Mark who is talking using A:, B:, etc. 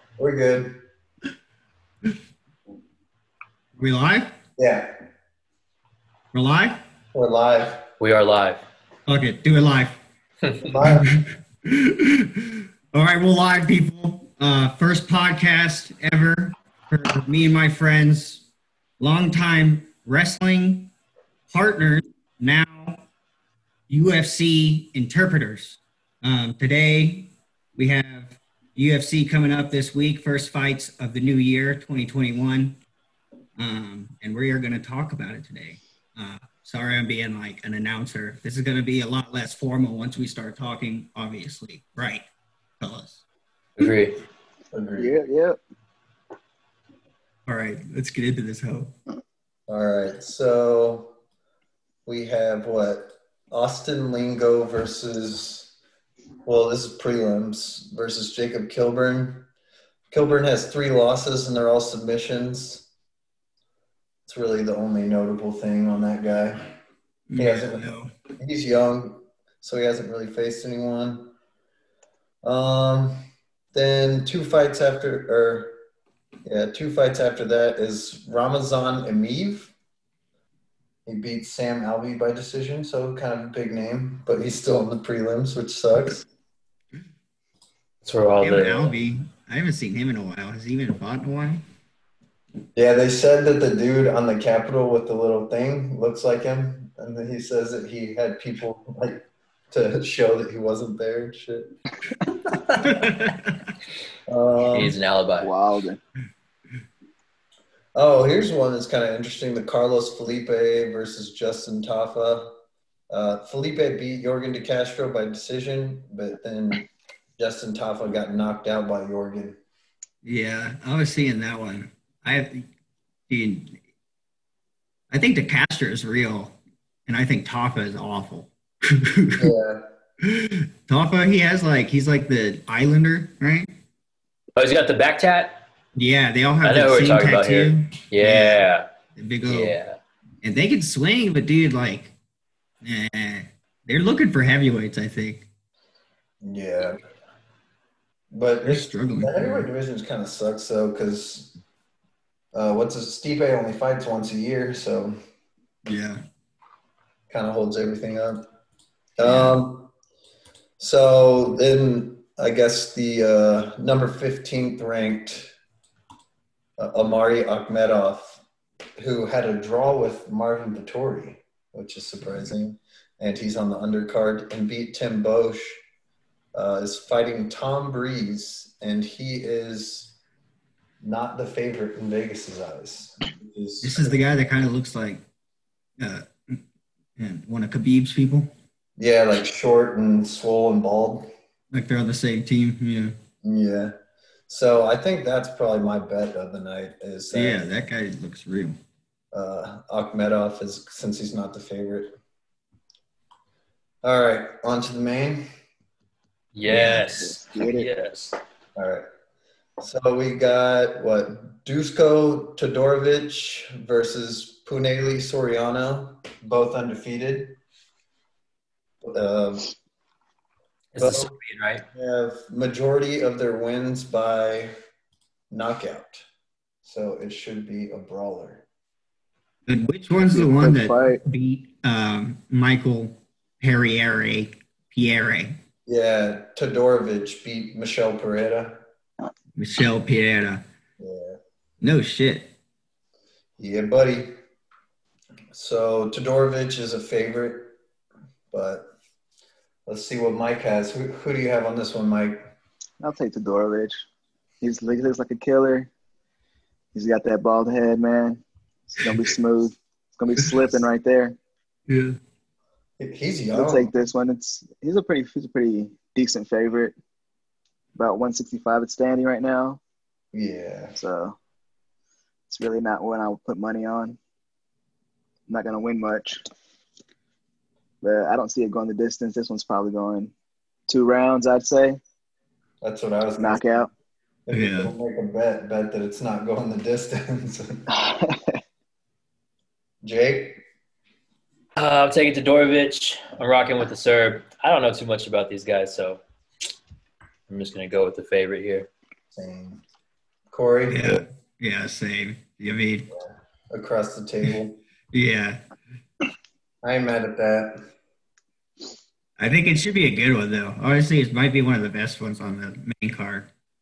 A: We're good.
B: We live?
A: Yeah,
B: We're live?
A: we're live.
C: We are live.
B: Fuck it, do it live.
A: Live.
B: All right, we're live, people. Uh, first podcast ever for me and my friends. Longtime wrestling partners, now UFC interpreters. Um, today, we have UFC coming up this week, first fights of the new year, 2021. Um, and we are going to talk about it today. Uh, sorry, I'm being like an announcer. This is going to be a lot less formal once we start talking, obviously. Right, fellas.
C: Agree.
A: Agreed.
D: Yeah, yeah.
B: All right, let's get into this hoe.
A: All right, so we have what? Austin Lingo versus, well, this is prelims versus Jacob Kilburn. Kilburn has three losses and they're all submissions. It's really the only notable thing on that guy. Yes.
B: Yeah, no.
A: he's young, so he hasn't really faced anyone. Um, then two fights after, or yeah, two fights after that is Ramazan Emiv. He beat Sam Alvey by decision, so kind of a big name, but he's still in the prelims, which sucks.
C: That's where all
B: Him and
C: the
B: Albi. I haven't seen him in a while. Has he even fought in a while?
A: Yeah, they said that the dude on the Capitol with the little thing looks like him, and then he says that he had people like to show that he wasn't there and shit.
C: he
A: Um,
C: needs an alibi.
D: Wilder.
A: Oh, here's one that's kind of interesting: the Carlos Felipe versus Justin Taffa. Uh, Felipe beat Jorgen De Castro by decision, but then Justin Taffa got knocked out by Jorgen.
B: yeah, I was seeing that one. I, dude, I think the caster is real, and I think Tafa is awful.
A: Yeah,
B: Toffa, he has like he's like the Islander, right?
C: Oh, he's got the back tat?
B: Yeah, they all
C: I
B: have
C: know
B: the
C: who we're
B: same
C: talking about
B: tattoo.
C: Yeah.
B: The big
C: Yeah.
B: old, and they can swing, but dude, like, eh, they're looking for heavyweights. I think
A: yeah. But
B: they're struggling.
A: the heavyweight division kind of sucks though, because uh, what's his Stipe only fights once a year, so
B: Yeah,
A: kind of holds everything up. Um, so then I guess the uh, number 15th ranked uh, Amari Akhmedov, who had a draw with Marvin Vittori, which is surprising. And he's on the undercard and beat Tim Bosch. Uh, is fighting Tom Breeze, and he is not the favorite in Vegas's eyes.
B: this is the guy that kind of looks like, uh, and one of Khabib's people.
A: yeah, like short and swole and bald.
B: Like they're on the same team. Yeah,
A: Yeah. So I think that's probably my bet of the night is that
B: yeah, that guy looks real.
A: uh, Akhmedov is since he's not the favorite. All right, on to the main.
C: Yes.
D: Get it.
C: Yes.
A: All right. So we got what Dusko Todorovic versus Puneli Soriano, both undefeated. Uh,
C: It's the Serbian, right?
A: have majority of their wins by knockout, so it should be a brawler.
B: And which one's the
D: Good
B: one that
D: fight.
B: beat um, Michael Perriere? Pierre
A: Yeah, Todorovic beat Michelle Pereira.
B: Michelle Pereira.
A: Yeah.
B: No shit.
A: Yeah, buddy. So Todorovic is a favorite, but let's see what Mike has. Who, who do you have on this one, Mike?
D: I'll take Todorovic. He's he looks like a killer. He's got that bald head, man. It's gonna be smooth. It's gonna be slipping right there.
B: Yeah.
A: He's
D: I'll
A: young.
D: take this one. It's he's a pretty he's a pretty decent favorite. About 165 at standing right now,
A: yeah.
D: so it's really not one I would put money on. I'm not gonna win much, but I don't see it going the distance. This one's probably going two rounds, I'd say.
A: That's what I was thinking.
D: Knockout.
A: If you
B: Yeah.
A: don't make a bet, bet that it's not going the distance. Jake?
C: Uh, I'm taking Todorovic. I'm rocking with the Serb. I don't know too much about these guys, so I'm just gonna go with the favorite here.
A: Same. Corey,
B: Yeah. Yeah, same. I mean,
A: across the table.
B: yeah.
A: I ain't mad at that.
B: I think it should be a good one though. Honestly, it might be one of the best ones on the main card.